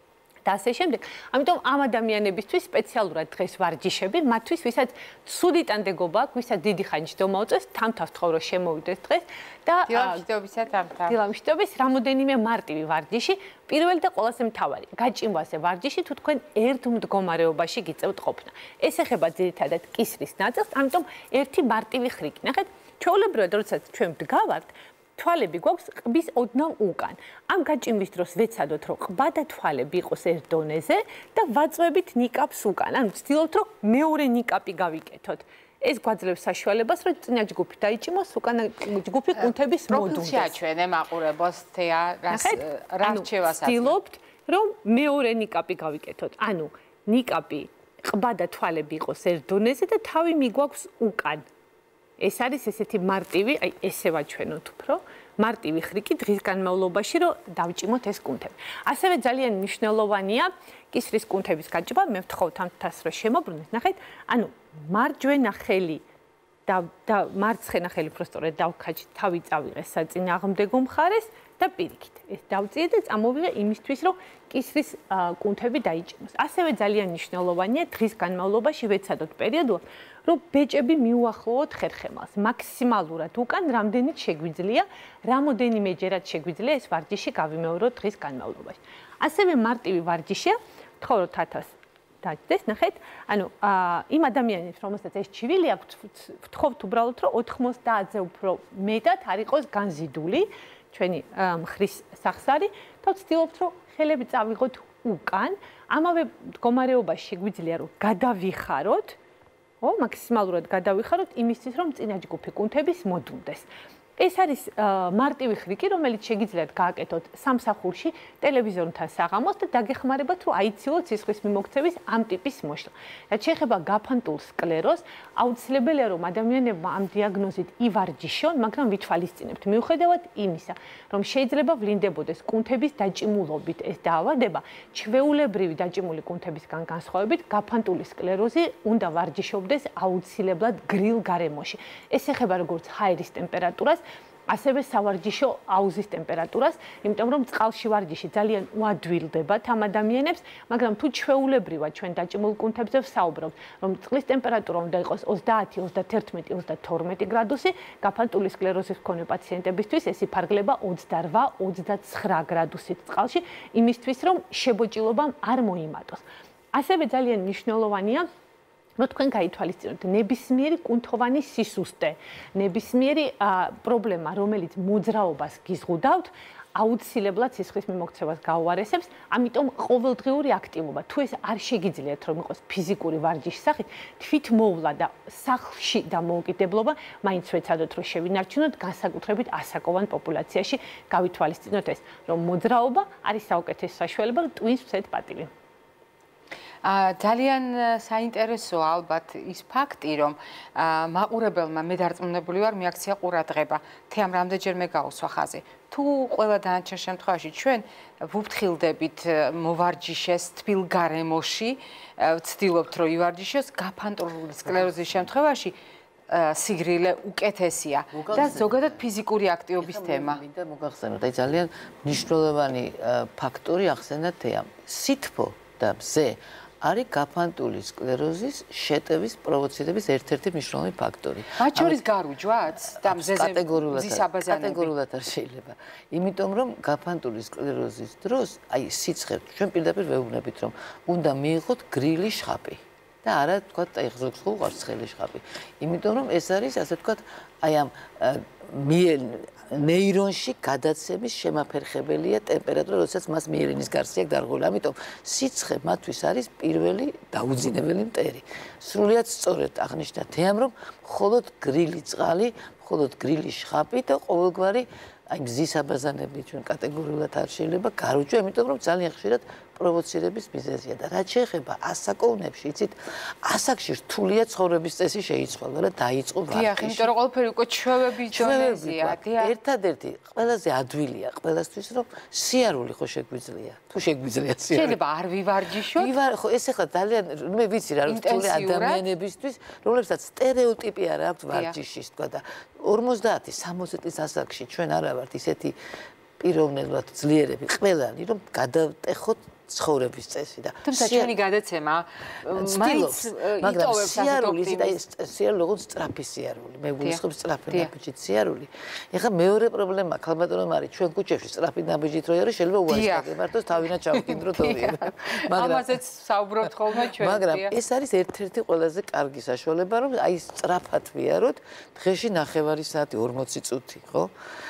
და ასე შემდეგ. ამიტომ ამ ადამიანებისთვის სპეციალურად დღეს ვარჯიშები, მათთვის, ვისაც ცუდი ტანდეგობა აქვს, ვისაც დიდი ხანი ჯდომა უწევს, თამთავს თხოვრო შემოვიდეს დღეს და დილამშვიდობისა თამთა. დილამშვიდობის რამოდენიმე მარტივი ვარჯიში, პირველი და ყველაზე მთავარი, გაჭიმვაზე ვარჯიში თუ თქვენ ერთ მდგომარეობაში გიწევთ ყოფნა. ეს ეხება ძირითადად კისრის ნაწილს, ამიტომ ერთი მარტივი ხრიკი. ნახეთ, ჩვეულებრივად როდესაც ჩვენ ვდგავართ, თვალები გვაქვს ყბის ოდნავ უკან. ამ გაჭიმვის დროს ვეცადოთ, რომ ყბა და თვალები იყოს ერთ დონეზე და ვაწვევით ნიკაპს უკან. ანუ ვცდილობთ, რომ მეორე ნიკაპი გავიკეთოთ. ეს გვაძლევს საშუალებას, რომ წინა ჯგუფი დაიჭიმოს, უკან ჯგუფი კუნთების მოდუნდეს. პროფესია ჩვენე მაყურებელს თეა რას რჩევას აქვს. ვცდილობთ, რომ მეორე ნიკაპი გავიკეთოთ. ანუ ნიკაპი ყბა და თვალები იყოს ერთ დონეზე და თავი მიგვაქვს უკან. ეს არის ესეთი მარტივი, აი ესე ვაჩვენოთ უფრო, მარტივი ხრიკი დღის განმავლობაში, რომ დავჭიმოთ ეს კუნთები. ასევე ძალიან მნიშვნელოვანია კისრის კუნთების გაჭება, მე ვთხოვთ ამ თას რომ შემოbrunდეთ. ნახეთ, ანუ მარჯვენა ხელი და მარცხენა ხელი პროსტორე დავქაჩი, თავი წავიღე საწინააღმდეგო მხარეს და პირიქით. ეს დავწიე და წამოვიღე იმისთვის, რომ კისრის კუნთები დაიჭიმოს. ასევე ძალიან მნიშვნელოვანია დღის განმავლობაში ვეცადოთ პერიოდულად რომ ბეჭები მიუახლოვოთ ხერხემალს მაქსიმალურად უკან რამდენიც შეგვიძლია რამოდენიმე ჯერად შეგვიძლია ეს ვარჯიში გავიმეოროთ დღის განმავლობაში ასევე მარტივი ვარჯიშია თხოვოთ ათას დაჭდეს ნახეთ ანუ იმ ადამიანებს რომელსაც ეს ჩივილი აქვს ვთხოვთ უბრალოდ რომ 90-ზე უფრო მეტად არ იყოს განზიდული ჩვენი მხრის სახსარი და ვცდილობთ რომ ხელები წავიღოთ უკან. ამავე მდგომარეობაში შეგვიძლია რომ გადავიხაროთ ო მაქსიმალურად გადავიხაროთ იმისთვის რომ წინა ჯგუფი კუნთების მოდუნდეს ეს არის მარტივი ხრიკი, რომელიც შეგიძლიათ გააკეთოთ სამსახურში, ტელევიზორთან საღამოს და დაგეხმარებათ, რომ აიცილოთ სისხლის მიმოქცევის ამ ტიპის მოშლა. რაც შეეხება გაფანტულ სკლეროზს, აუცილებელია, რომ ადამიანებმა ამ დიაგნოზით ივარჯიშონ, მაგრამ ვითვალისწინებთ მიუხედავად იმისა, რომ შეიძლება ვლინდებოდეს კუნთების დაჭიმულობით ეს დაავადება, ჩვეულებრივი დაჭიმული კუნთებისგან განსხვავებით, გაფანტული სკლეროზი უნდა ვარჯიშობდეს აუცილებლად გრილ გარემოში. ეს ეხება როგორც ჰაერის ტემპერატურას, ასევე სავარჯიშო აუზის ტემპერატურას, იმიტომ რომ წყალში ვარჯიში ძალიან უადვილდება თამ ადამიანებს, მაგრამ თუ ჩვეულებრივად ჩვენ დაჭიმულ კუნთებზე ვსაუბრობთ, რომ წყლის ტემპერატურა უნდა იყოს 30, 31, 32 გრადუსი, გაფანტული სკლეროზის მქონე პაციენტებისთვის ეს იფარგლება 28-29 გრადუსით წყალში, იმისთვის რომ შებოჭილობამ არ მოიმატოს. ასევე ძალიან მნიშვნელოვანია რომ თქვენ გაითვალისწინოთ ნებისმიერი კუნთოვანი სისუსტე, ნებისმიერი პრობლემა, რომელიც მოძრაობას გიზღუდავთ, აუცილებლად სისხლის მიმოქცევას გაუარესებს, ამიტომ ყოველდღიური აქტივობა, თუ ეს არ შეგიძლიათ რომ იყოს ფიზიკური ვარჯიშის სახით, თვით მოვლა და სახლში და მოუკიდებლობა, მაინც ვეცადოთ რომ შევინარჩუნოთ განსაკუთრებით ასაკოვან პოპულაციაში, გავითვალისწინოთ ეს, რომ მოძრაობა არის საუკეთესო საშუალება ტვინს ვცეთ პატივი. ძალიან საინტერესოა ალბათ ის ფაქტი, რომ მაყურებელმა მე დარწმუნებული ვარ, მიაქცია ყურადღება. თემ რამდენჯერმე გაუსვა ხაზი. თუ ყველა დანარჩენ შემთხვევაში ჩვენ ვუფრთხილდებით მოვარჯიშეს თბილ გარემოში, ვცდილობთ რომ ივარჯიშოს გაფანტურული სკლეროზის შემთხვევაში სიგრილე უკეთესია და ზოგადად ფიზიკური აქტივობის თემა. მინდა მოგახსენოთ, აი ძალიან მნიშვნელოვანი ფაქტორი ახსენეთ თეამ. სითფო და მზე არის გაფანტული სკლეროზის შეტევის პროვოცირების ერთ-ერთი მნიშვნელოვანი ფაქტორი. მათ შორის გარუჯვაც და მზეზე კატეგორიულად კატეგორიულად არ შეიძლება. იმიტომ რომ გაფანტული სკლეროზის დროს, აი სიცხე, ჩვენ პირდაპირ ვეუბნებით რომ უნდა მიიღოთ გრილი შხაპი. და არა თქვა ეხზოქს უყარს ცხელი შხაპი. იმიტომ რომ ეს არის ასე თქვა აი ამ ნეირონში გადაცემის შემაფერხებელია ტემპერატურა, როდესაც მას მიელინის გარსი აქვს დარღული. ამიტომ სიცხე მათთვის არის პირველი დაუძინებელი მტერი. სრულიად სწორედ აღნიშნა თეამ, რომ მხოლოდ გრილი წყალი, მხოლოდ გრილი შხაპი და ყოველგვარი აი მზის აბაზანები ჩვენ კატეგორიულად არ შეიძლება გარუჯო, იმიტომ რომ ძალიან ხშირად პროვოცირების მიზეზია და რაც შეეხება ასაკოვნებში, იცით, ასაკში რთულია ცხოვრების წესი შეიცვალა და დაიწყო ვარჯიში. დიახ, იმიტომ რომ ყველაფერი უკვე ჩვევების დონეზეა, დიახ. ერთადერთი ყველაზე ადვილია ყველასთვის რომ სიარული ხო შეგვიძლია. თუ შეგვიძლია სიარული. შეიძლება არ ვივარჯიშოთ? ვივარ ხო ეს ახლა ძალიან მე ვიცი რა რთული ადამიანებისთვის, რომლებსაც стереოტიპი არ აქვს ვარჯიშის თქვა და 50, 60 წლის ასაკში ჩვენ არა ვართ ისეთი პიროვნებად ძლიერები ყველანი, რომ გადავტეხოთ ცხოვრების წესი და თუმცა ჩვენი გადაცემა მაინც იტოვებს სიარული და სიარული როგორც სტრაფი სიარული მე გულისხმობ სტრაფი ნაბიჯი სიარული. ეხლა მეორე პრობლემა ქალბატონო მარი ჩვენ ქუჩებში სტრაფი ნაბიჯით რო არის შეიძლება უარის გაგემართოს თავინა ჩავკინდრო თორია მაგრამ ამაზეც საუბრობთ ხოლმე ჩვენ მაგრამ ეს არის ერთ-ერთი ყველაზე კარგი საშუალება რომ აი სტრაფად ვიაროთ დღეში ნახევარი საათი 40 წუთი ხო